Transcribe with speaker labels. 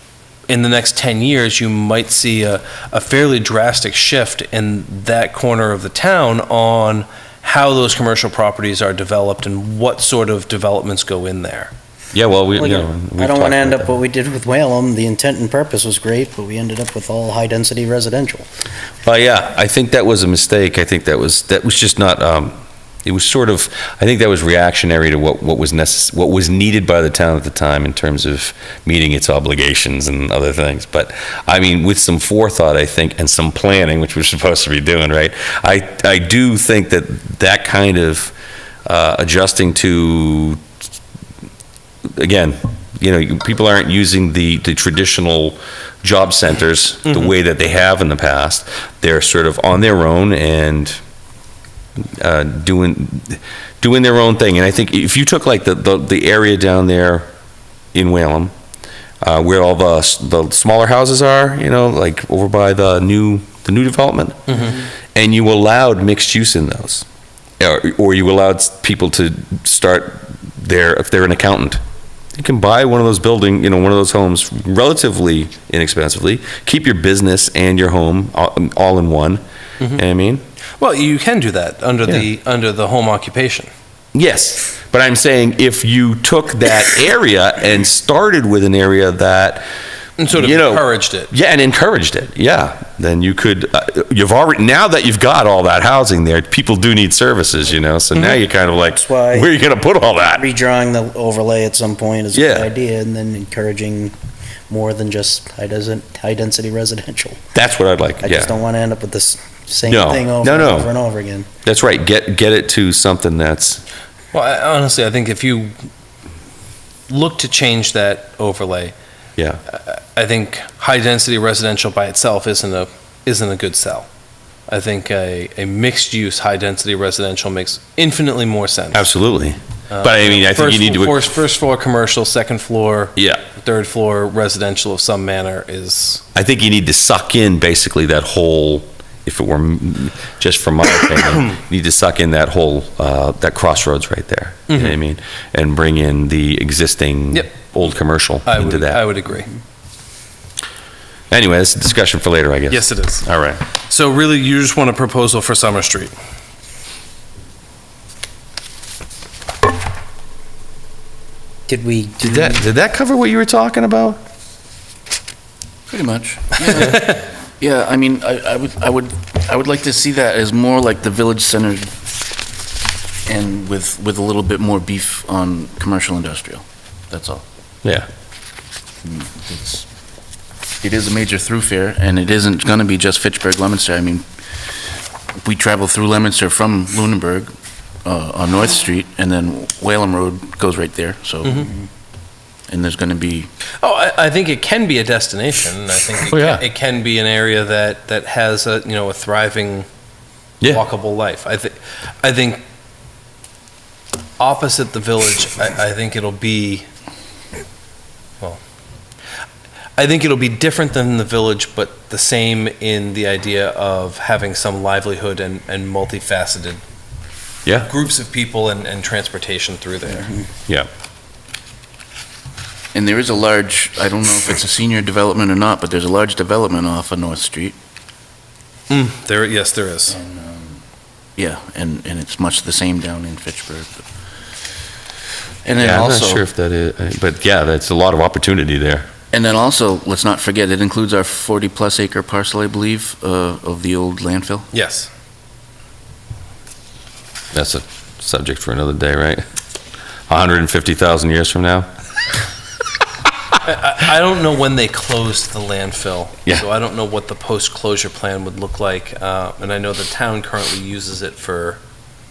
Speaker 1: in the next ten years, you might see a, a fairly drastic shift in that corner of the town on how those commercial properties are developed and what sort of developments go in there.
Speaker 2: Yeah, well, we, you
Speaker 3: Well,
Speaker 2: know.
Speaker 3: I
Speaker 2: we've
Speaker 3: don't
Speaker 2: talked
Speaker 3: want to end
Speaker 2: about
Speaker 3: up what we did with Whalum. The intent and purpose was great, but we ended up with all high-density residential.
Speaker 2: that. Well, Oh, yeah, I think that was a mistake. I think that was, that was just not, um, it was sort of, I think that was reactionary to what, what was necess, what was needed by the town at the time in terms of meeting its obligations and other things. But, I mean, with some forethought, I think, and some planning, which we're supposed to be doing, right? I, I do think that that kind of uh, adjusting to, again, you know, people aren't using the, the traditional job centers the way that they have in the past. They're sort of on their own and uh, doing, doing their own thing. And I think if you took like the, the, the area down there in Whalum, uh, where all the, s- the smaller houses are, you know, like over by the new, the new development, and you allowed mixed use in those, or, or you allowed s- people to start their, if they're an accountant, you can buy one of those building, you know, one of those homes relatively inexpensively, keep your business and your home all, all in one, you know what I mean?
Speaker 1: Well, you can do that under the under the home occupation.
Speaker 2: Yes, but I'm saying if you took that area and started with an area that
Speaker 1: And sort of
Speaker 2: you know,
Speaker 1: encouraged it.
Speaker 2: yeah, and encouraged it, yeah, then you could. Uh, you've already now that you've got all that housing there, people do need services, you know. So now you're kind of like,
Speaker 3: Mm-hmm. That's why-
Speaker 2: where are you going to put all that?
Speaker 3: Redrawing the overlay at some point is a good
Speaker 2: Yeah.
Speaker 3: idea, and then encouraging more than just high-density, high-density residential.
Speaker 2: That's what I'd like.
Speaker 3: I
Speaker 2: yeah,
Speaker 3: just don't want to end up with this same
Speaker 2: No.
Speaker 3: thing over
Speaker 2: No,
Speaker 3: and
Speaker 2: no.
Speaker 3: over and over again.
Speaker 2: that's right. Get get it to something that's
Speaker 1: Well, I, honestly, I think if you look to change that overlay,
Speaker 2: yeah.
Speaker 1: I think high density residential by itself isn't a isn't a good sell. I think a, a mixed use high density residential makes infinitely more sense. Uh,
Speaker 2: Absolutely. but I mean, I think
Speaker 1: First,
Speaker 2: you need to.
Speaker 1: first, first floor commercial, second floor,
Speaker 2: Yeah,
Speaker 1: third floor residential of some manner is
Speaker 2: I think you need to suck in basically that whole. If it were m- just from my opinion, you need to suck in that whole uh, that crossroads right there. You know what I mean, and bring in the existing
Speaker 1: Mm-hmm. Yep.
Speaker 2: old commercial
Speaker 1: I
Speaker 2: into
Speaker 1: would
Speaker 2: that.
Speaker 1: I would agree.
Speaker 2: Anyway, that's a discussion for later, I guess.
Speaker 1: Yes, it is.
Speaker 2: All right.
Speaker 1: So really, you just want a proposal for Summer Street.
Speaker 3: Did we? do-
Speaker 2: Did that did that cover what you were talking about?
Speaker 4: Pretty much. yeah. Yeah, I mean, I, I would, I would, I would like to see that as more like the village center and with, with a little bit more beef on commercial industrial. That's all.
Speaker 2: Yeah.
Speaker 4: It's, it is a major thoroughfare and it isn't gonna be just Fitchburg, Lemonster. I mean, we travel through Lemonster from Lunenburg, uh, on North Street and then Whalum Road goes right there, so. And there's gonna be
Speaker 1: Oh, I, I think it can be a destination. I think it,
Speaker 2: Oh, yeah.
Speaker 1: can, it can be an area that, that has a you know a thriving,
Speaker 2: Yeah.
Speaker 1: walkable life. I think I think opposite the village, I, I think it'll be well. I think it'll be different than the village, but the same in the idea of having some livelihood and, and multifaceted
Speaker 2: Yeah.
Speaker 1: groups of people and, and transportation through there.
Speaker 4: And there is a large, I don't know if it's a senior development or not, but there's a large development off of North Street.
Speaker 1: Mm, there, yes, there is.
Speaker 4: And, um, Yeah, and, and it's much the same down in Fitchburg. And then
Speaker 2: yeah, I'm not sure
Speaker 4: also,
Speaker 2: if that is, uh, but yeah, that's a lot of opportunity there.
Speaker 4: and then also, let's not forget, it includes our 40-plus acre parcel, I believe, uh, of the old landfill.
Speaker 1: Yes.
Speaker 2: That's a subject for another day, right? 150,000 years from now.
Speaker 1: I I don't know when they closed the landfill.
Speaker 2: Yeah.
Speaker 1: So I don't know what the post-closure plan would look like. uh, And I know the town currently uses it for